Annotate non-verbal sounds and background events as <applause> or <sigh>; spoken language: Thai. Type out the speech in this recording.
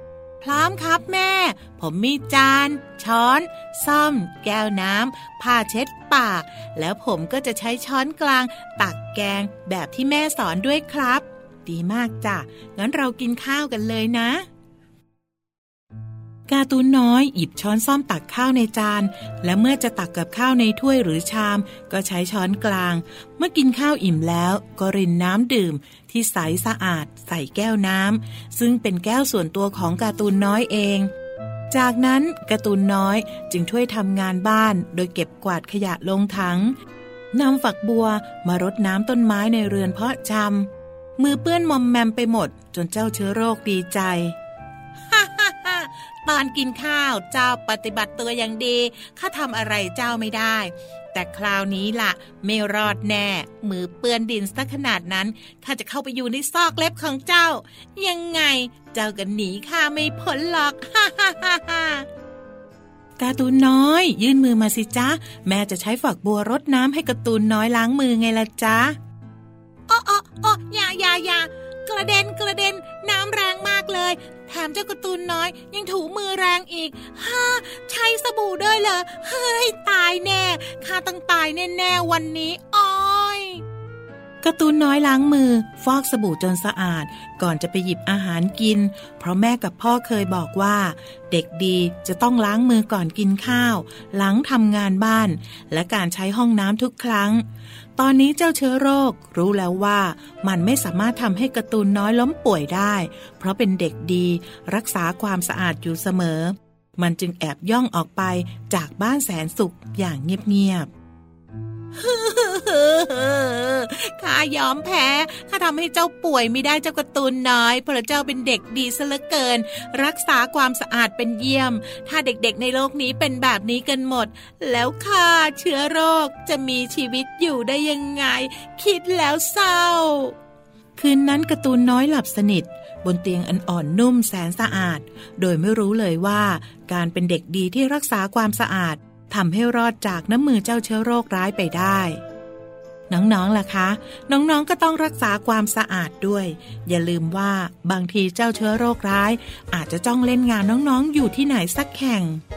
พร้อมครับแม่ ผมมีจาน ช้อน ซ่อม แก้วน้ำผ้าเช็ดปาก แล้วผมก็จะใช้ช้อนกลาง ตักแกงแบบที่แม่สอนด้วยครับ ดีมากจ้ะงั้นเรากินข้าวกันเลยนะ การ์ตูนน้อยหยิบช้อนซ่อมตักข้าวในจาน และเมื่อจะตักกับข้าวในถ้วยหรือชาม ก็ใช้ช้อนกลาง เมื่อกินข้าวอิ่มแล้วก็รินน้ำดื่ม ที่ใสสะอาด ใส่แก้วน้ำซึ่งเป็นแก้วส่วนตัวของการ์ตูนน้อยเอง จากนั้นการ์ตูนน้อยจึงช่วยทำงานบ้าน โดยเก็บกวาดขยะลงถังนำฝักบัวมารดน้ำต้นไม้ในเรือนเพาะชำมือเปื้อนมอมแมมไปหมด จนเจ้าเชื้อโรคดีใจ <laughs> ตอนกินข้าวเจ้าปฏิบัติตัวอย่างดี ข้าทำอะไรเจ้าไม่ได้ แต่คราวนี้ล่ะ ไม่รอดแน่ มือเปื้อนดินซะขนาดนั้น ข้าจะเข้าไปอยู่ในซอกเล็บของเจ้า ยังไง เจ้าก็หนีข้าไม่พ้นหรอก <laughs> ฮ่าฮ่าฮ่าฮ่าการ์ตูนน้อย ยื่นมือมาสิจ๊ะ แม่จะใช้ฝักบัวรดน้ำให้การ์ตูนน้อยล้างมือไงล่ะจ๊ะอ้ออ้ออ้ออย่าอย่าอย่ากระเด็นกระเด็นน้ำแรงมากเลย แถมเจ้าการ์ตูนน้อยยังถูมือแรงอีกฮ่าใช้สบู่ด้วยเหรอ เฮ้ย ตายแน่ ข้าต้องตายแน่ๆวันนี้อ้อยการ์ตูนน้อยล้างมือ ฟอกสบู่จนสะอาด ก่อนจะไปหยิบอาหารกิน เพราะแม่กับพ่อเคยบอกว่า เด็กดีจะต้องล้างมือก่อนกินข้าว หลังทำงานบ้าน และการใช้ห้องน้ำทุกครั้ง ตอนนี้เจ้าเชื้อโรครู้แล้วว่ามันไม่สามารถทำให้การ์ตูนน้อยล้มป่วยได้ เพราะเป็นเด็กดี รักษาความสะอาดอยู่เสมอ มันจึงแอบย่องออกไปจากบ้านแสนสุขอย่างเงียบๆ <laughs> ข้ายอมแพ้ข้าทำให้เจ้าป่วยไม่ได้เจ้าการ์ตูนน้อย เพราะเจ้าเป็นเด็กดีซะเหลือเกิน รักษาความสะอาดเป็นเยี่ยม ถ้าเด็กๆในโลกนี้เป็นแบบนี้กันหมด แล้วข้าเชื้อโรคจะมีชีวิตอยู่ได้ยังไง คิดแล้วเศร้า คืนนั้นการ์ตูนน้อยหลับสนิท บนเตียงอันอ่อนนุ่มแสนสะอาด โดยไม่รู้เลยว่าการเป็นเด็กดีที่รักษาความสะอาดทำให้รอดจากน้ำมือเจ้าเชื้อโรคร้ายไปได้ น้องๆล่ะคะ น้องๆก็ต้องรักษาความสะอาดด้วย อย่าลืมว่าบางทีเจ้าเชื้อโรคร้าย อาจจะจ้องเล่นงานน้องๆ อยู่ที่ไหนสักแห่ง